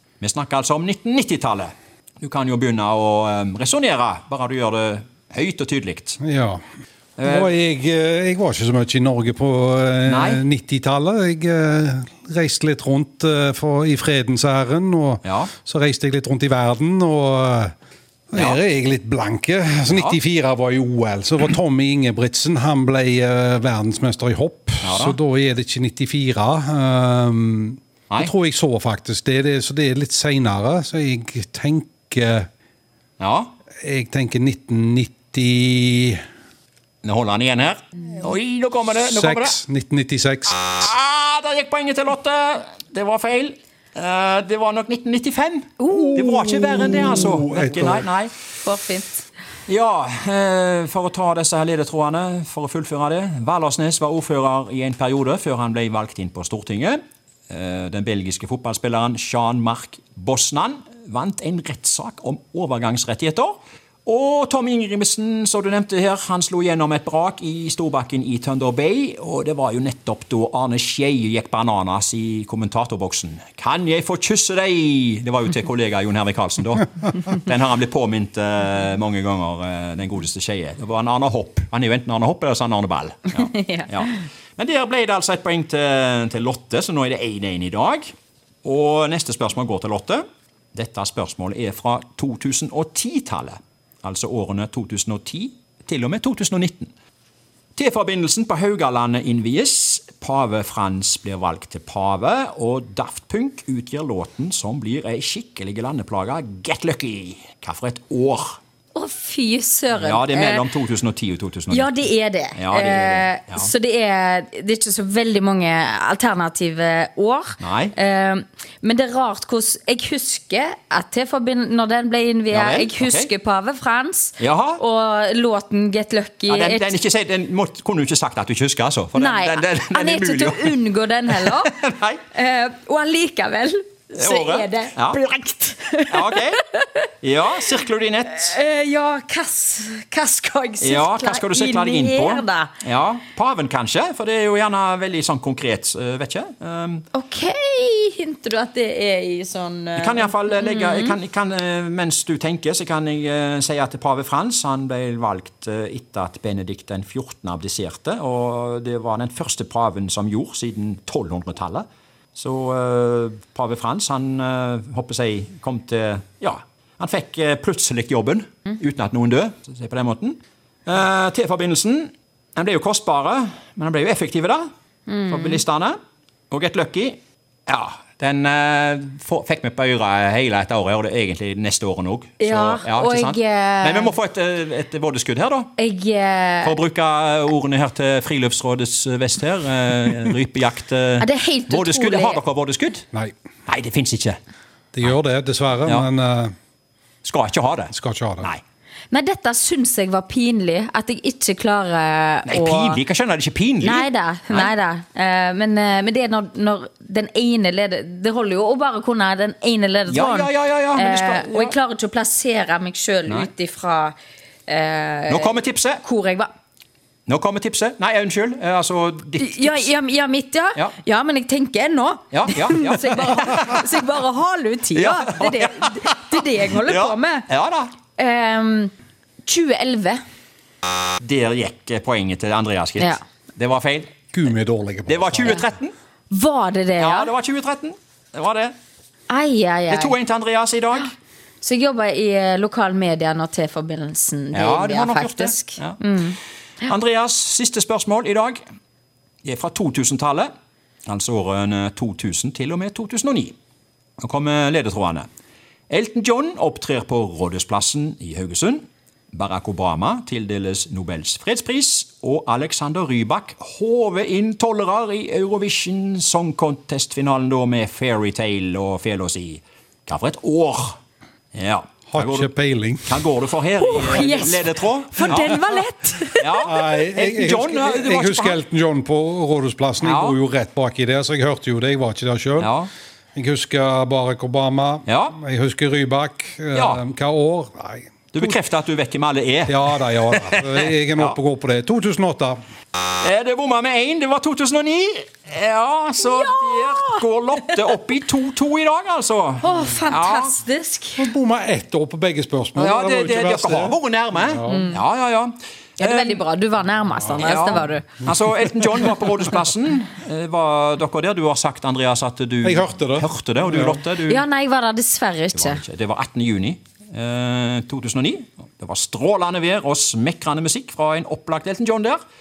Vi snakker altså om 1990-tallet. Du kan jo begynne å um, resonnere, bare du gjør det høyt og tydelig. Ja. Og jeg, eh, jeg var ikke så mye i Norge på eh, Nei. 90-tallet. Jeg eh, reiste litt rundt eh, for, i fredens ærend, og Ja. så reiste jeg litt rundt i verden. Og eh, Her er jeg litt blanke. Altså, 94 var jo OL. Så var Tommy Ingebrigtsen han ble eh, verdensmester i hopp. da. så da er det ikke 94. Um, Nei. jeg tror jeg så faktisk det, det så det er litt seinere. Så jeg tenker Ja. Jeg tenker 1996. Nå holder han igjen her. Oi, nå kommer det! Eh, Nå kommer det. 1996. Ah, der gikk poenget til Lotte! Det var feil. Eh, det var nok 1995. det var ikke verre enn det, altså. Oh, et Ikke- Nei, år. nei. For fint. Ja, eh, for å ta disse her ledetrådene, for å fullføre det. Vallersnes var ordfører i en periode før han ble valgt inn på Stortinget. Eh, Den belgiske fotballspilleren Jean-Marc Bosnan vant en rettssak om overgangsrettigheter. Og Tommy Ingebrigtsen, som du nevnte her, han slo gjennom et brak i Storbakken i Thunder Bay. Og det var jo nettopp da Arne Skei gikk bananas i kommentatorboksen. 'Kan jeg få kysse deg?' Det var jo til kollega Jon Hervik Karlsen, da. Den har han blitt påminnet eh, mange ganger, eh, den godeste Skeie. Det var en Arne Hopp. Han er jo enten Arne Hopp eller så er han Arne Ball. Ja. ja. Men der ble det altså et poeng til, til Lotte, så nå er det 1-1 i dag. Og neste spørsmål går til Lotte. Dette spørsmålet er fra 2010-tallet. Altså årene 2010 til og med 2019. T-forbindelsen på Haugalandet innvies. Pave Frans blir valgt til pave, og Daft Punk utgir låten som blir ei skikkelig landeplage, Get Lucky. Hva for et år? Å, fy søren. Ja, det er mellom Eh, 2010 og 2019. Ja, det er det. Ja, det er det, Eh, ja. Så det er, det er ikke så veldig mange alternative år. Nei. Eh, Men det er rart hvordan Jeg husker at T-forbind- når den ble innviet. Ja vel, jeg husker Pave Frans Jaha. og låten 'Get Lucky'. Ja, den, Jeg- den, ikke, si- den må, kunne du ikke sagt at du ikke husker, altså. For den, Nei, den, den, den, han er ikke umulig til å unngå den heller. Nei. Eh, og allikevel så året. er det Ja. blankt. Ja, ok. Ja, sirkler du i nett? Eh, ja, hva s- hva skal jeg sirkle Ja, hva skal du sirkle deg inn på? her, da? Ja, Paven, kanskje? For det er jo gjerne veldig sånn konkret. eh, Vet ikke. Um, Ok, hinter du at det er i sånn eh, Jeg kan i hvert fall legge, jeg kan, jeg kan, eh, mens du tenker, så kan jeg eh, si at pave Frans han ble valgt eh, etter at Benedikt den 14. abdiserte. Og det var den første paven som gjorde siden 1200-tallet. Så eh, pave Frans han eh, håper jeg kom til Ja, han fikk eh, plutselig jobben uten at noen døde. så å si På den måten. Eh, T-forbindelsen den ble jo kostbare, men den ble jo effektive da, for bilistene. Og Get Lucky ja, den eh, få- fikk vi på øret hele dette året, og det er egentlig neste året òg. Ja, og jeg, eh, Men vi må få et, eh, et vådeskudd her, da. Jeg eh, For å bruke ordene her til Friluftsrådets vest her. eh, Rypejakt. eh, Ja, det er helt vådeskudd. utrolig. Har dere vådeskudd? Nei, Nei, det fins ikke. det gjør det, dessverre. Ja. Men eh, Skal ikke ha det. skal ikke ha det. Nei. Nei, dette syns jeg var pinlig. At jeg ikke klarer Nei, å pinlig. Jeg skjønner det ikke pinlig. Nei da. Nei da. Eh, men, eh, men det er når, når den ene leder Det holder jo å bare kunne ha den ene Ja, ledetråden. ja, ja, ja, ja, men det skal- Eh, og jeg klarer ikke å plassere meg sjøl Nei. ut ifra eh, Nå kommer tipset! hvor jeg var. Nå kommer tipset. Nei, unnskyld. Eh, Altså ditt tips. Ja, ja, ja mitt, ja. Ja. ja. men jeg tenker ennå. Ja, ja, ja. så, jeg bare, så jeg bare haler ut tida. Ja, Det, er det, det er det jeg holder ja. på med. Ja da. Ehm, 2011. Der gikk eh, poenget til Andreas, gitt. Ja. Det var feil. Gud, vi er dårlige på Det var dette. 2013. Var det det, Ja, ja? det var 2013. Det var det. Ai, ai, Det ai. er 2-1 til Andreas i dag. Så jeg jobber i eh, lokal media når T-forbindelsen ble Ja, du har innviet, nok gjort det. Mm. faktisk. Ja. Andreas, siste spørsmål i dag Det er fra 2000-tallet. Altså årene 2000 til og med 2009. Nå kommer ledetrådene. Elton John opptrer på Rådhusplassen i Haugesund. Barack Obama tildeles Nobels fredspris, og Alexander Rybak håver inn tollere i Eurovision Song Contest-finalen da med Fairytale og fela si. Hva for et år! Ja. Har Hva går ikke du- peiling. Hva går du for her? Oh, i yes. Ledetråd? For Ja. den var lett! Ja. Nei, jeg, jeg, John, eh, husker, du jeg, var ikke på husker han. Elton John på Rådhusplassen. Jeg Ja. bor jo rett baki der, så jeg hørte jo det. Jeg var ikke der sjøl. Ja. Jeg husker Barack Obama. Ja. Jeg husker Rybak. Eh, Ja. Hva år? Nei. Du bekrefter at du vet hvem alle er. Ja da, ja da. Jeg er nå oppe og går på det. 2008. Eh, Det bomma med én, det var 2009. Ja, så der går Lotte opp i 2-2 i dag, altså. Å, fantastisk. Bomma ett år på begge spørsmål. Ja, det, var det, jo ikke dere verst, har vært nærme. Ja, ja, ja. Mm. Eh, Ja, det er veldig bra. Du var nærmest, Anders. Ja. Det var du. Altså, Elton John var på Rådhusplassen. Eh, Var dere der? Du har sagt, Andreas, at du Jeg hørte det. Hørte det og du, Lotte, du Ja, nei, jeg var der dessverre ikke. Ikke, Det var 18. juni. eh, 2009. Det var strålende vær og smekrende musikk fra en opplagt Elton John der.